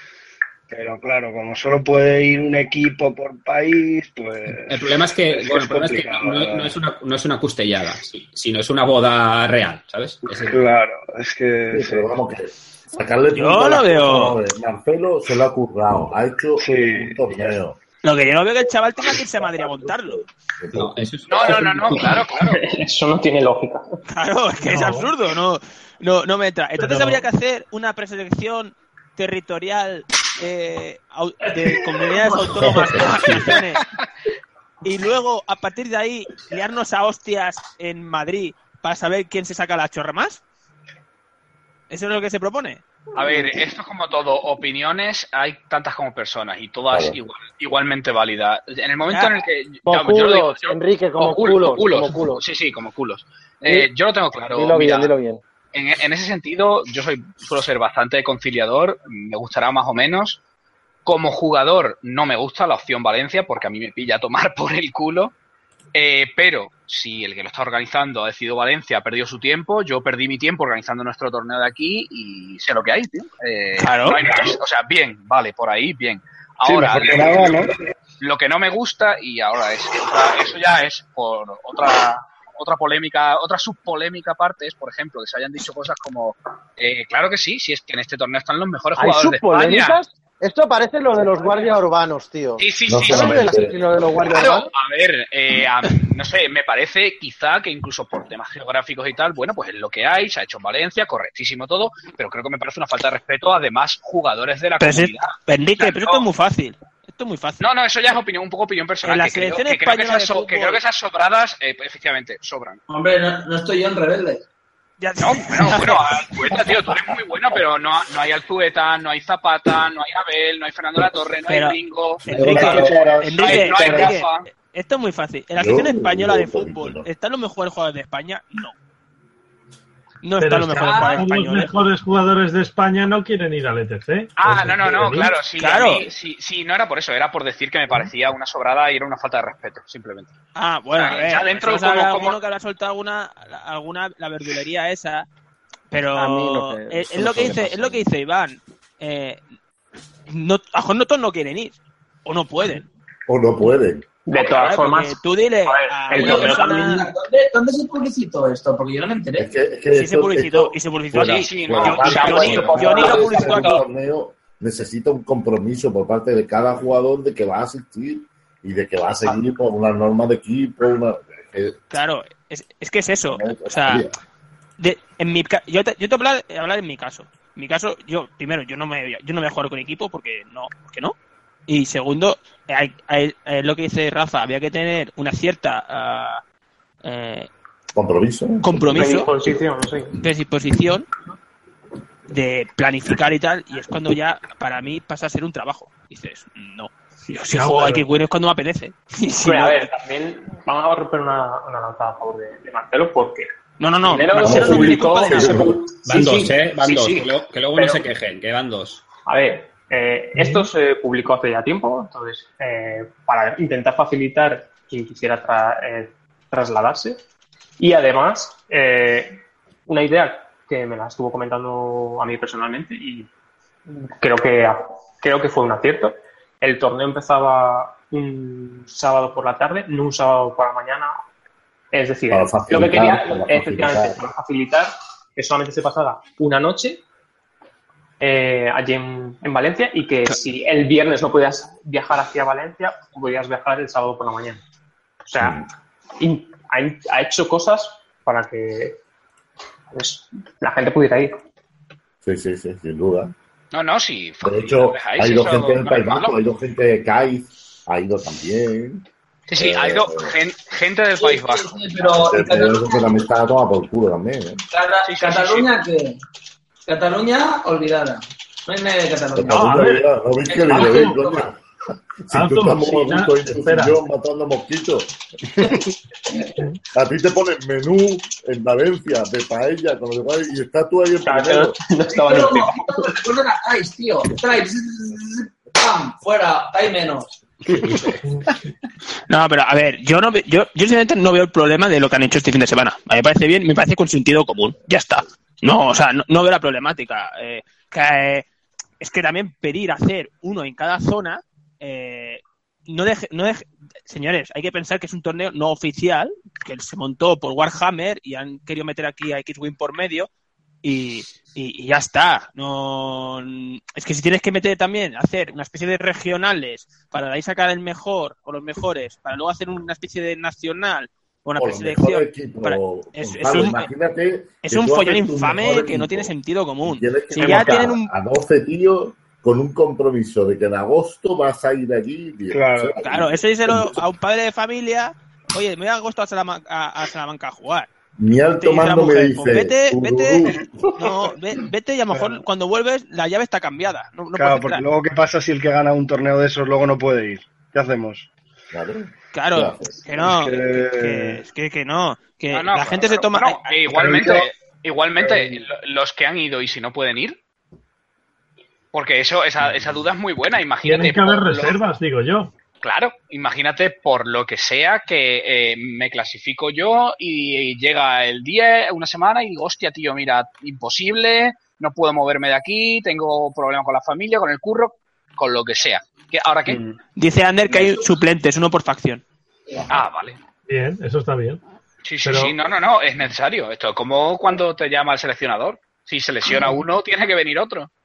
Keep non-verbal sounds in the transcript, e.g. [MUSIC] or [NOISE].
pero claro, como solo puede ir un equipo por país, El pues. problema es que, Es que bueno, es el problema es que complicado, no, la no verdad. es una, no es una custellada, sí, sino es una boda real, ¿sabes? Es el- Claro, es que. Sí, pero vamos que sacarle Yo punta a lo las veo. cosas, no, Marcelo se lo ha currado, ha hecho Sí. un torneo. Lo que yo no veo es que el chaval tenga que irse a Madrid a montarlo. no, eso es- No, no, no, no, claro, claro. Eso no tiene lógica. [LAUGHS] Claro, es que es No. absurdo, no, no, no me entra. Entonces Pero- habría que hacer una preselección territorial eh, au- de comunidades autónomas con las naciones. y luego, a partir de ahí, liarnos a hostias en Madrid para saber quién se saca la chorra más. ¿Eso es lo que se propone? A ver, esto es como todo. Opiniones hay tantas como personas y todas Claro. igual- igualmente válidas. En el momento Ah, en el que. Como ya, yo culos, lo digo, yo- Enrique, como como culos, culos, como culos. como culos. Sí, sí, como culos. Eh, yo lo tengo claro. dilo bien, mira, dilo bien. En, en ese sentido, yo soy, suelo ser bastante conciliador, me gustará más o menos. Como jugador, no me gusta la opción Valencia porque a mí me pilla tomar [LAUGHS] por el culo. Eh, pero si el que lo está organizando ha decidido Valencia, ha perdido su tiempo, yo perdí mi tiempo organizando nuestro torneo de aquí y sé lo que hay, tío. Eh, Claro. no hay más. o sea, bien, vale, por ahí, bien. Sí, Ahora, mejor que nada, ¿no? lo que no me gusta y ahora es otra- eso ya es por otra otra polémica otra subpolémica aparte es por ejemplo que se hayan dicho cosas como eh, claro que sí si es que en este torneo están los mejores ¿Hay jugadores de España subpolémicas? Esto parece lo de los guardias urbanos, tío. sí sí No ¿Sabes sí, sí. solamente- el asesino de los guardias Claro, urbanos? a ver, eh, a- no sé, me parece quizá que incluso por temas geográficos y tal, bueno, pues es lo que hay, se ha hecho en Valencia, correctísimo todo, pero creo que me parece una falta de respeto a demás jugadores de la Pero sí. comunidad. Enrique, Claro. pero esto es muy fácil. Esto es muy fácil. No, no, eso ya es opinión, un poco opinión personal. En la que creo- que creo selección que española esas de so- que creo fútbol- que esas sobradas, eh, efectivamente, sobran. Hombre, no, no estoy yo en rebelde. Ya- No, bueno, bueno, Alzueta, tío, tú eres muy bueno, pero no, no hay Alzueta, no hay Zapata, no hay Abel, no hay Fernando La Torre, no Pero- hay Ringo. Enrique, Enrique, Ay, no hay Enrique, Rafa. esto es muy fácil. En la Yo selección no española de digo por fútbol, ninguno. ¿están los mejores jugadores de España? No. No Pero están los es que mejores ahora jugadores los españoles. mejores jugadores de España no quieren ir al ETC. Ah, Entonces, no, no, no, quieren ir. claro, sí, Claro. a mí- sí, sí, no era por eso, era por decir que me parecía una sobrada y era una falta de respeto, simplemente. Ah, bueno, a Ah, ver, ya dentro eso habrá como- como- alguno que habrá soltado alguna, alguna la verdulería esa, pero eh, A mí lo que- es, es eso lo es lo que que dice, pasa. es lo que dice Iván. Eh, no, a lo mejor no todos no quieren ir o no pueden. O no pueden. De Claro, todas porque formas, tú dile a ver, a el una torneo persona- también- ¿Dónde, dónde se publicitó esto? Porque yo no me enteré. Es que, es que Sí se esto- publicitó esto- pues y se publicitó aquí. sí, Bueno, no, aparte, o sea, cuando Johnny- pasa Johnny lo este publicitó aquí. torneo, necesita un compromiso por parte de cada jugador de que va a asistir y de que va a seguir por una norma de equipo. Una... eh, Claro, es, es que es eso. ¿no? O sea, de- en mi, ca- yo te, yo te hablar, hablar en mi caso. En mi caso, yo, primero, yo no me, voy a- yo no voy a jugar con equipo porque no, porque no. Y segundo, eh, hay- hay- eh, lo que dice Rafa, había que tener una cierta ah, eh, compromiso. compromiso, predisposición, sí. predisposición de planificar y tal, y es cuando ya, para mí, pasa a ser un trabajo. Dices, no. Yo si Ya, juego hay pero- que es cuando me apetece. [LAUGHS] Y si Hombre, no- a ver, también vamos a romper una, una lanza a favor de, de Marcelo porque no, no, no. primero Marcelo no tiene culpa de nada. se pu- Van sí, dos, sí, ¿eh? Van sí, dos. sí. Que luego, que luego Pero- no se quejen, que van dos. A ver, eh, esto se publicó hace ya tiempo, entonces, eh, para intentar facilitar quien quisiera tra- eh, trasladarse. Y además, eh, una idea que me la estuvo comentando a mí personalmente y creo que, creo que fue un acierto. El torneo empezaba un sábado por la tarde, no un sábado por la mañana. Es decir, Para lo que facilitar, quería, para efectivamente, facilitar. para facilitar que solamente se pasara una noche eh, allí en, en Valencia y que si el viernes no podías viajar hacia Valencia, podías viajar el sábado por la mañana. O sea, in- ha, ha hecho cosas para que pues, la gente pudiera ir. Sí, sí, sí, sin duda. No, no, pues, sí. De hecho, dejáis, ha ido eso gente del no País es malo. Vasco, ha ido gente de CAIS, ha ido también. Sí, sí, ha ido Eh, gen- gente del País Vasco. Sí, sí, pero Pero creo ¿y que Cataluña, también está toda por culo también. ¿eh? Cata- Sí, sí, sí, Cataluña qué? Cataluña olvidada. No hay nadie de Cataluña. Cataluña, a ver. ya, ¿no veis que le Algo- debéis, coño? Si Ah, tú tú, estás muy sí, a gusto ya, ahí en tu espera. sillón matando mosquitos. a ti te ponen menú en Valencia de paella con lo cual, y estás tú ahí en Claro, que primero. no, no estaba en Pero el tema. mojito, el culo la traes, tío. Traes. ¡Pam! Fuera, hay menos. No, pero a ver, yo no ve- yo, yo sinceramente no veo el problema de lo que han hecho este fin de semana. A mí me parece bien, me parece con sentido común. Ya está. No, o sea, no, no veo la problemática. Eh, que, eh, es que también pedir hacer uno en cada zona, eh, no deje, no deje- señores, hay que pensar que es un torneo no oficial, que se montó por Warhammer y han querido meter aquí a X-Wing por medio y, y- y ya está. No, es que si tienes que meter también, hacer una especie de regionales para de ahí sacar el mejor o los mejores, para luego hacer una especie de nacional o una o los mejores selección, equipos, para- es- es Gonzalo, un- imagínate es que un tú haces follón tu infame mejor que no tiene equipo. sentido común. Tienes que Si ya convocar tienen un a 12 tíos con un compromiso de que en agosto vas a ir allí. y- Claro. o sea, Claro, eso díselo entonces, a un padre de familia. Oye, me voy a agosto a Salamanca a, a Salamanca a jugar. Mi Te alto dice la mando me mujer, dice, pues vete, vete, "Ururú". no, ve- vete y a lo mejor Claro. cuando vuelves la llave está cambiada. No, no claro, puedes porque entrar. luego, ¿qué pasa si el que gana un torneo de esos luego no puede ir? ¿Qué hacemos? Claro. ¿qué Claro, haces? que no, Es que, que- que- que- que no, que No, no, Eh, la claro, gente se claro. toma... eh, Bueno, ay, e igualmente, Pero igualmente pero- lo- los que han ido y si no pueden ir. Porque eso, esa, esa duda es muy buena. Imagínate. Tienen que haber por lo- reservas, digo yo. claro, imagínate por lo que sea que eh, me clasifico yo y, llega el día, una semana y digo, hostia, tío, mira, imposible, no puedo moverme de aquí, tengo problemas con la familia, con el curro, con lo que sea. ¿Qué- ¿Ahora qué? Mm. Dice Ander que hay suplentes, uno por facción. Ah, vale. Bien, eso está bien. Sí, sí, Pero- sí, no, no, no, es necesario. Esto es como cuando te llama el seleccionador. Si se lesiona uno, tiene que venir otro.